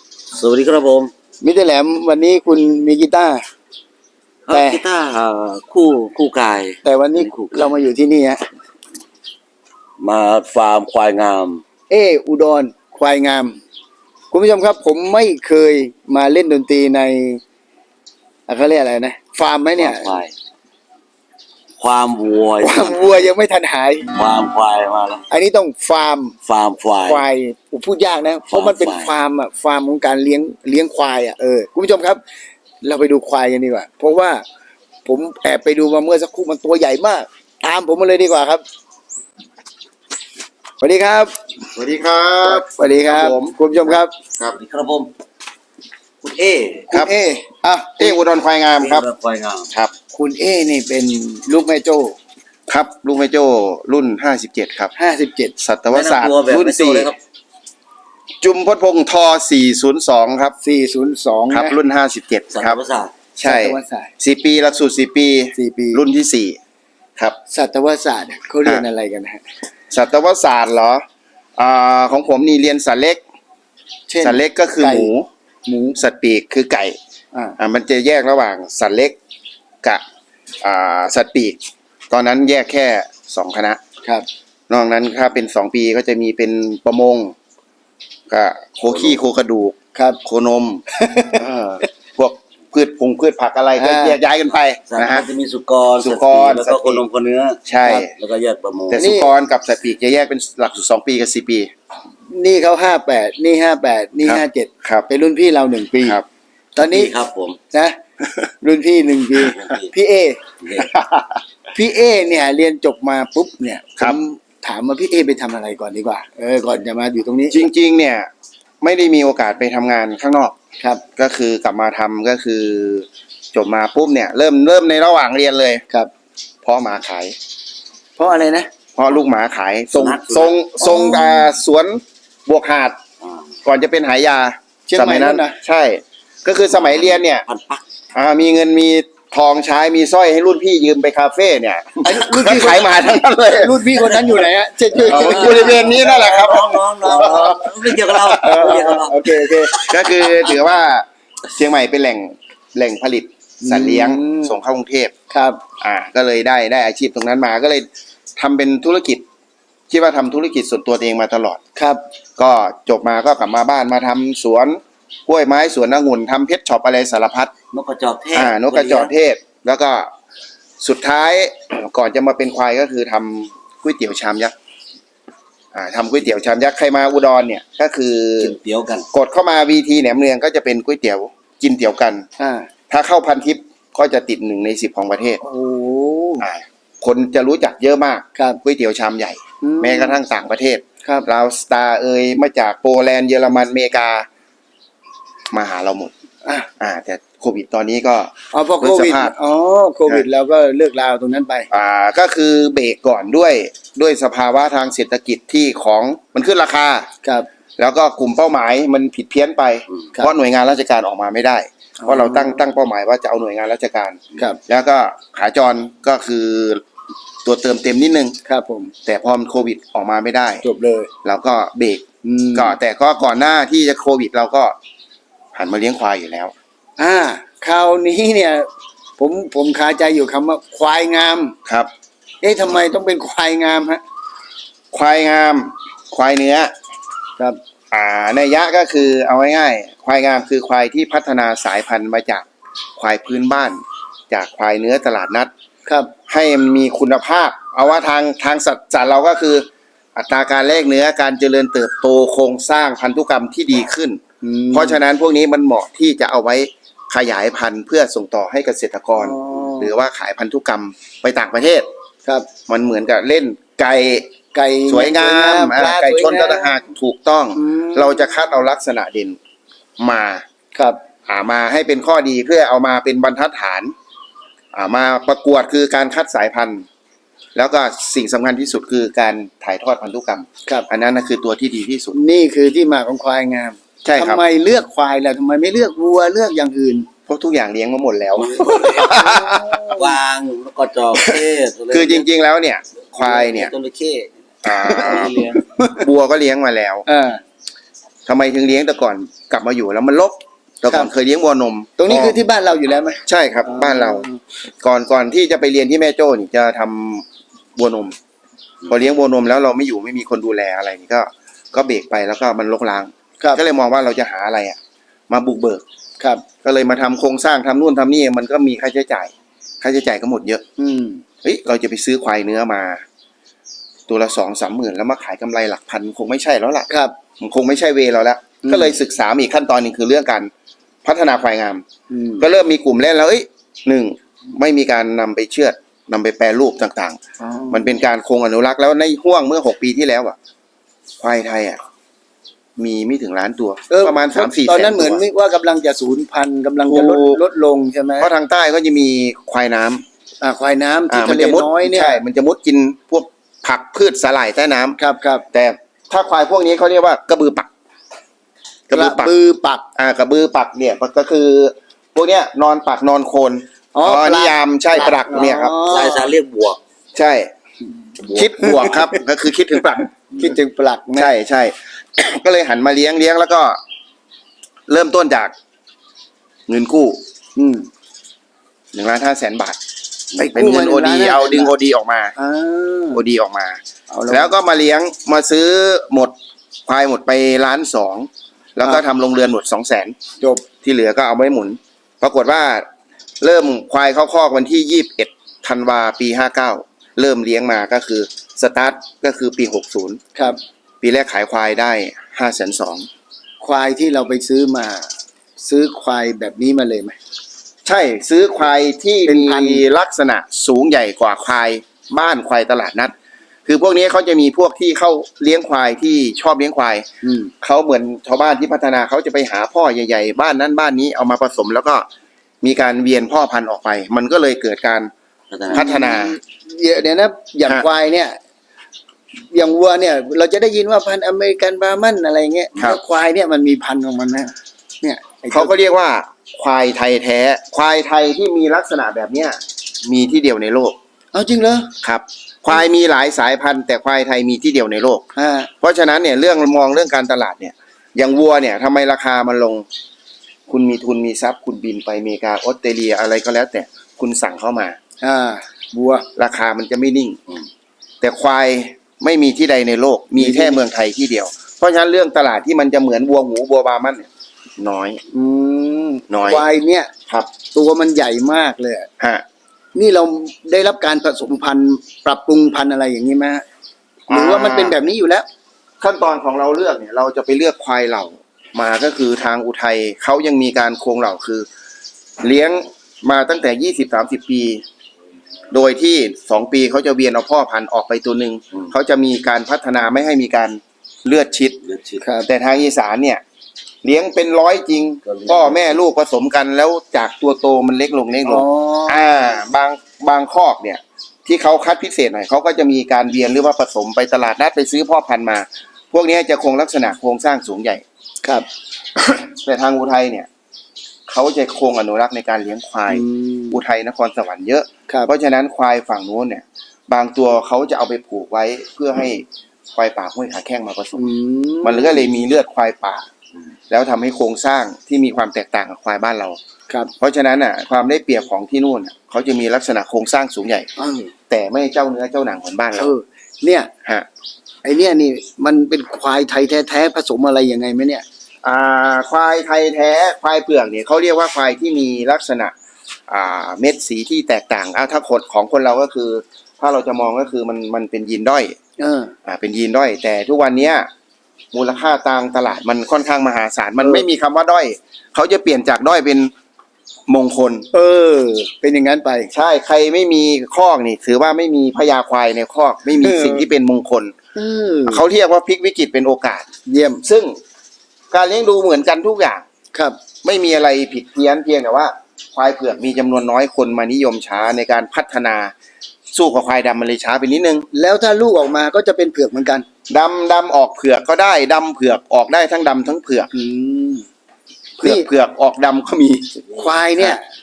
สวัสดีครับผม มิสเตอร์แหลม วันนี้คุณมีกีตาร์แต่กีตาร์เอ่อคู่คู่กาย แต่วันนี้คู่กันเรามาอยู่ที่นี่ฮะมาฟาร์มควายงาม เอออุดรควายงาม คุณผู้ชมครับ ผมไม่เคยมาเล่นดนตรีในอะเขาเรียกอะไรนะ ฟาร์มไหมเนี่ย ควายความวัวความวัวยังไม่ทันหาย ความควายมาแล้วอันนี้ต้องฟาร์มฟาร์มควายควายผมพูดยากนะ เพราะมันเป็นฟาฟาร์ร์มมอะฟาร์มของการเลี้ยงเลี้ยงควายอะเออคุณผู้ชมครับ เราไปดูควายกันดีกว่า เพราะว่าผมแอบไปดูมาเมื่อสักครู่มันตัวใหญ่มาก ตามผมมาเลยดีกว่าครับสวัสดีครับสวัสดีครับสวัสดีครับครับผมคุณผู้ชมครับสวัสดีครับผมคุณเอครับณเออะเออุดรควายงามครับควายงามครับ คุณเอนี่เป็นลูกแม่โจ้ครับลุงแม่โจ้รุ่นห้าสิบเจ็ดครับห้าสิบเจ็ดสัตวศาสตร์แนะนำตัวแบบรุ่นไม่โจ้สี่เลยครับจุมพจน์พงศ์ทอสี่ศูนย์สองครับสี่ศูนย์สองครับรุ่นห้าสิบเจ็ดสัตครับวศาสตร์ใช่สัตวศาสตร์สี่ปีหลักสูตรสี่ปีสี่ปี รุ่นที่สี่ครับสัตวศาสตร์เขาเรียนอะอะไรกันนะฮะสัตวศาสตร์เหรออ่าของผมนี่เรียนสัตว์เล็กเช่นสัตว์เล็กก็คือไก่หมู หมูสัตว์ปีกคือไก่อ่าอ่ามันจะแยกระหว่างสัตว์เล็ก กับอ่าสัตว์ปีก ตอนนั้นแยกแค่สองคณะ ครับ นอกนั้นถ้าเป็นสองปีก็จะมีเป็นประมงก็โคขี้โคกระดูก ครับโคนมเออพวกพืชผงพืชผักอะไรก็อ่า แยกย้ายกันไปสัตว์นะฮะมันจะมีสุกรสุกรสัตว์ปีกแล้วก็คนนมคนเนื้อใช่แล้วก็แยกประมงแต่สุกรกับสัตว์ปีกจะแยกเป็นหลักสูตรสองปีกับสี่ปี นี่เขาห้าแปดนี่ห้าแปดนี่ครับ ห้าเจ็ดครับ เป็นรุ่นพี่เราหนึ่งปี ครับ ตอนนี้นี่ครับผม นะ รุ่นพี่หนึ่งปีรุ่นพี่ พี่เอเด็กพี่เอเนี่ยเรียนจบมาปุ๊บเนี่ยครับ ผมถามว่าพี่เอไปทำอะไรก่อนดีกว่า เออก่อนจะมาอยู่ตรงนี้จริง ๆ เนี่ยไม่ได้มีโอกาสไปทำงานข้างนอก ครับก็คือกลับมาทำก็คือ จบมาปุ๊บเนี่ย เริ่มเริ่มในระหว่างเรียนเลยครับ เพราะหมาขาย เพราะอะไรนะ เพราะลูกหมาขายทรงสุนัขทรงอ๋อทรงอ่าสวนบวกหาดอ่าก่อนจะเป็นหายาเชียงสใหม่มัยนั้นนั่นน่ะ ใช่ ก็คือสมัยเรียนเนี่ยพันปัก อ่ามีเงินมีทองใช้มีสร้อยให้รุ่นพี่ยืมไปคาเฟ่เนี่ยไอ้รุ่นพี่ ขายหมาทั้งนั้นเลยรุ่นพี่คนนั้นอยู่ไหนฮะเจ๊ช่วยเอาบริเวณนี้นั่นแหละครับ น้องน้องน้องน้องไม่เกี่ยวกับเราไม่เกี่ยวกับเราโอเคโอเคก็คือถือว่าเชียงใหม่เป็นแหล่งแหล่งผลิตสัตว์เลี้ยงอืม ส่งเข้ากรุงเทพครับ อ่า ก็เลยได้ได้อาชีพตรงนั้นมาก็เลยทำเป็นธุรกิจคิดว่าทำธุรกิจส่วนตัวเองมาตลอด ครับ ก็จบมาก็กลับมาบ้านมาทำสวน กล้วยไม้สวนองุ่นทำเพชรช็อปอะไรสารพัดนกกระจอกเทศอ่านกกระจอกเทศ แล้วก็สุดท้ายก่อนจะมาเป็นควายก็คือทำก๋วยเตี๋ยวชามยักษ์อ่าทำก๋วยเตี๋ยวชามยักษ์ใครมาอุดรเนี่ย ก็คือกินเตี๋ยวกันกดเข้ามาวีทีแหนมเนืองก็จะเป็นก๋วยเตี๋ยวกินเตี๋ยวกัน อ่าถ้าเข้าพันทิปก็จะติดหนึ่งในสิบของประเทศโอ้โหอ่าคนจะรู้จักเยอะมากครับก๋วยเตี๋ยวชามใหญ่ อืแม้กระทั่งต่างประเทศครับลาวสตาร์เอยมาจากโปแลนด์เยอรมันอเมริกา มาหาเราหมด อะอ่า แต่โควิดตอนนี้ก็อ๋อพอโควิดพฤษภาอ๋อ โควิดแล้วก็เลิกลาวตรงนั้นไป อ่าก็คือเบรกก่อนด้วยด้วยสภาวะทางเศรษฐกิจที่ของมันขึ้นราคา ครับ แล้วก็กลุ่มเป้าหมายมันผิดเพี้ยนไป ครับ เพราะหน่วยงานราชการออกมาไม่ได้อ๋อเพราะเราตั้งตั้งเป้าหมายว่าจะเอาหน่วยงานราชการ ครับ แล้วก็ขาจรก็คือตัวเติมเต็มนิดนึง ครับผม แต่พอมันโควิดออกมาไม่ได้ จบเลย เราก็เบรกอืม ก็แต่ก็ก่อนหน้าที่จะโควิด เราก็ หันมาเลี้ยงควายอยู่แล้ว อ่าคราวนี้เนี่ย ผมผมคาใจอยู่คำว่า ควายงาม ครับ เอ๊ะทำไมต้องเป็นควายงามฮะ ควายงาม ควายเนื้อ ครับ อ่าในยยะก็คือเอาง่ายๆควายงามคือควายที่พัฒนาสายพันธุ์มาจากควายพื้นบ้าน จากควายเนื้อตลาดนัด ครับ ให้มันมีคุณภาพ เอาว่าทางทางสัตว์สัตว์เราก็คือ อัตราการแลกเนื้อการเจริญเติบโตโครงสร้างพันธุกรรมที่ดีขึ้นอืม เพราะฉะนั้นพวกนี้มันเหมาะที่จะเอาไว้ขยายพันธุ์เพื่อส่งต่อให้เกษตรกรอ๋อหรือว่าขายพันธุกรรมไปต่างประเทศครับ มันเหมือนกับเล่นไก่ไก่สวยงามปอ่าลาไก่ชสวนงามก็ต่างหากถูกต้องอืมเราจะคัดเอาลักษณะเด่นมาครับหามาให้เป็นข้อดีเพื่อเอามาเป็นบรรทัดฐานอ่ามาประกวดคือการคัดสายพันธุ์ แล้วก็สิ่งสำคัญที่สุดคือการถ่ายทอดพันธุกรรมครับอันนั้นนะคือตัวที่ดีที่สุด นี่คือที่มาของควายงาม ใช่ครับ ทำไมเลือกควายล่ะทำไมไม่เลือกวัวเลือกอย่างอื่น เพราะทุกอย่างเลี้ยงมาหมดแล้ว วางแล้วก็จอกเทศคือจริง ๆ แล้วเนี่ย ควายเนี่ยจระเข้อ่าเลี้ยงบัวก็เลี้ยงมาแล้วเออ ทำไมถึงเลี้ยงแต่ก่อนกลับมาอยู่แล้วมันลกแต่ก่อนครับ เคยเลี้ยงวัวนมตรงนี้คือที่บ้านเราอยู่แล้วไหมใช่ครับ บ้านเรา ก่อนก่อนที่จะไปเรียนที่แม่โจ้นี่จะทำวัวนม พอเลี้ยงวัวนมแล้วเราไม่อยู่ไม่มีคนดูแลอะไรนี่ก็ ก็เบรกไปแล้วก็มันลกล้าง ครับก็เลยมองว่าเราจะหาอะไรอะ มาบุกเบิกครับ ก็เลยมาทำโครงสร้างทำนู่นทำนี่มันก็มีค่าใช้จ่าย ค่าใช้จ่ายก็หมดเยอะอืมเฮ้ยเราจะไปซื้อควายเนื้อมา ตัวละสองสามหมื่นแล้วมาขายกำไรหลักพันคงไม่ใช่แล้วล่ะ ครับ มันคงไม่ใช่เวเราแล้ว อืม ก็เลยศึกษาอีกขั้นตอนหนึงคือเรื่องการพัฒนาควายงาม อืมก็เริ่มมีกลุ่มเล่นแล้วเอ้ยหนึ่งไม่มีการนำไปเชือดนำไปแปรรูปต่างอ๋อๆ มันเป็นการคงอนุรักษ์แล้วในห่วงเมื่อหกปีที่แล้วอะ ควายไทยอะ มีไม่ถึงล้านตัว เออประมาณสามสี่ตอนแสนนั้นเหมือนตัวว่ากำลังจะสูญพันธุ์กำลังจะลดถูกลดลงใช่ไหมเพราะทางใต้ก็จะมีควายน้ำอ่าควายน้ำที่อ่าทะเลจะมุดน้อยเนี่ยใช่มันจะมุดกินพวกผักพืชสาหร่ายใต้น้ำครับครับแต่ถ้าควายพวกนี้เขาเรียกว่ากระบือปัก กระบือปักบือปักอ่ากระบือปักเนี่ยก็คือ พวกเนี้ยนอนปักนอนโคนอ๋อปลักนิยามใช่ปลักเนี่ยครับอ๋อลายสารเรียกบวก ใช่ คิดบวกครับ ก็คือคิดถึงปลักคิดถึงปลักนะใช่ใช่ ก็เลยหันมาเลี้ยงเลี้ยงแล้วก็ เริ่มต้นจาก เงินกู้อืมหนึ่งล้านห้าแสนบาทไปเป็นกู้เงินมาโอดี1,500,000เอาดึงโอดีออกมาอ่าโอดีออกมาเอาแล้วก็มาเลี้ยงมาซื้อหมดควายหมดไปล้านสองแล้วก็ทำโรงเรือนหมดสองแสนจบที่เหลือก็เอาไว้หมุน ปรากฏว่า เริ่มควายเข้าคอกวันที่ยี่สิบเอ็ดธันวาปีห้าเก้า เริ่มเลี้ยงมาก็คือสตาร์ทก็คือปีหกศูนย์ครับปีแรกขายควายได้ห้าแสนสองควายที่เราไปซื้อมา ซื้อควายแบบนี้มาเลยไหมใช่ซื้อควายที่เป็นมีพันธุ์ลักษณะสูงใหญ่กว่าควายบ้านควายตลาดนัด คือพวกนี้เขาจะมีพวกที่เข้าเลี้ยงควายที่ชอบเลี้ยงควาย อืม เขาเหมือนชาวบ้านที่พัฒนาเขาจะไปหาพ่อใหญ่ ๆ บ้านนั้นบ้านนี้เอามาผสมแล้วก็มีการเวียนพ่อพันธุ์ออกไป มันก็เลยเกิดการ พัฒนาเดี๋ยวเดี๋ยวนะอย่างฮะควายเนี่ย อย่างวัวเนี่ย เราจะได้ยินว่าพันธุ์อเมริกันบราหมันอะไรเงี้ยครับ แล้วควายเนี่ยมันมีพันธุ์ของมันนะเนี่ยไอ้เขาก็เรียกว่า ควายไทยแท้ ควายไทยที่มีลักษณะแบบเนี้ยมีที่เดียวในโลกเอาจริงเหรอครับ ควายมีหลายสายพันธุ์ แต่ควายไทยมีที่เดียวในโลก อ่าเพราะฉะนั้นเนี่ยเรื่องมองเรื่องการตลาดเนี่ยอย่างวัวเนี่ยทำไมราคามันลง คุณมีทุนมีทรัพย์ คุณบินไปอเมริกาออสเตรเลียอะไรก็แล้ว แต่คุณสั่งเข้ามา อ่าวัว ราคามันจะไม่นิ่ง แต่ควายไม่มีที่ใดในโลก มีแค่เมืองไทยที่เดียว เพราะฉะนั้นเรื่องตลาดที่มันจะเหมือนวัวหมูวัวบามันเนี่ยน้อย อืมน้อย ควายเนี่ยครับ ตัวมันใหญ่มากเลยอะฮะนี่เราได้รับการผสมพันธุ์ปรับปรุงพันธุ์อะไรอย่างนี้ไหมฮะหรือว่ามันเป็นแบบนี้อยู่แล้ว ขั้นตอนของเราเลือกเนี่ย เราจะไปเลือกควายเหล่ามาก็คือทางอุทัยเขายังมีการโครงเหล่าคือ เลี้ยงมาตั้งแต่ยี่สิบสามสิบปี โดยที่สองปีเขาจะเวียนเอาพ่อพันธุ์ออกไปตัวหนึ่งอืม เขาจะมีการพัฒนาไม่ให้มีการเลือดชิด เลือดชิด ครับ แต่ทางอีสานเนี่ย เลี้ยงเป็นร้อยจริง ก็เลี้ยง พ่อแม่ลูกผสมกันแล้วจากตัวโตมันเล็กลงเล็กลอ๋งออ่าบางบางคอกเนี่ย ที่เขาคัดพิเศษหน่อยเขาก็จะมีการเวียนหรือว่าผสมไปตลาดนัดไปซื้อพ่อพันธุ์มา พวกนี้จะคงลักษณะโครงสร้างสูงใหญ่ ครับ แต่ทางอุทัยเนี่ย เขาจะคงอนุรักษ์ในการเลี้ยงควายอืมอุทัยนครสวรรค์เยอะครับเพราะฉะนั้นควายฝั่งนู้นเนี่ย บางตัวเขาจะเอาไปผูกไว้เพื่อให้ควายป่าห้วยขาแข้งมาผสมอืมันก็เลยมีเลือดควายป่า แล้วทำให้โครงสร้างที่มีความแตกต่างกับควายบ้านเราครับเพราะฉะนั้นอะความได้เปรียบของที่นู่นน่ะเขาจะมีลักษณะโครงสร้างสูงใหญ่เออแต่ไม่เจ้าเนื้อเจ้าหนังเหมือนบ้านเอเราอเนี่ยฮะไอเนี่ยนี่มันเป็นควายไทยแท้ๆผสมอะไรยังไงไหมเนี่ย อ่าควายไทยแท้ควายเผือกเนี่ยเขาเรียกว่าควายที่มีลักษณะอ่าเม็ดสีที่แตกต่างอ่าถ้าขดของคนเราก็คือ ถ้าเราจะมองก็คือมันมันเป็นยีนด้อยเออ อ่าเป็นยีนด้อย แต่ทุกวันเนี้ยมูลค่าตางตลาดมันค่อนข้างมหาศาลมันเออ ไม่มีคำว่าด้อยเขาจะเปลี่ยนจากด้อยเป็นมงคล เออ เป็นอย่างนั้นไป ใช่ใครไม่มีคอกนี่ ถือว่าไม่มีพญาควายในคอก ไม่มีเออ สิ่งที่เป็นมงคล เออเขาเรียกว่าพลิกวิกฤตเป็นโอกาส เยี่ยม ซึ่ง การเลี้ยงดูเหมือนกันทุกอย่าง ครับ ไม่มีอะไรผิดเพี้ยนเพียงแต่ว่า ควายเผือกมีจำนวนน้อยคนมานิยมช้าในการพัฒนาสู้กับควายดำมันเลยช้าไปนิดนึงแล้วถ้าลูกออกมาก็จะเป็นเผือกเหมือนกัน ดำดำออกเผือกก็ได้ดำเผือกออกได้ทั้งดำทั้งเผือกอืมเเผือกนี่ เผือกออกดำก็มี ควายเนี่ย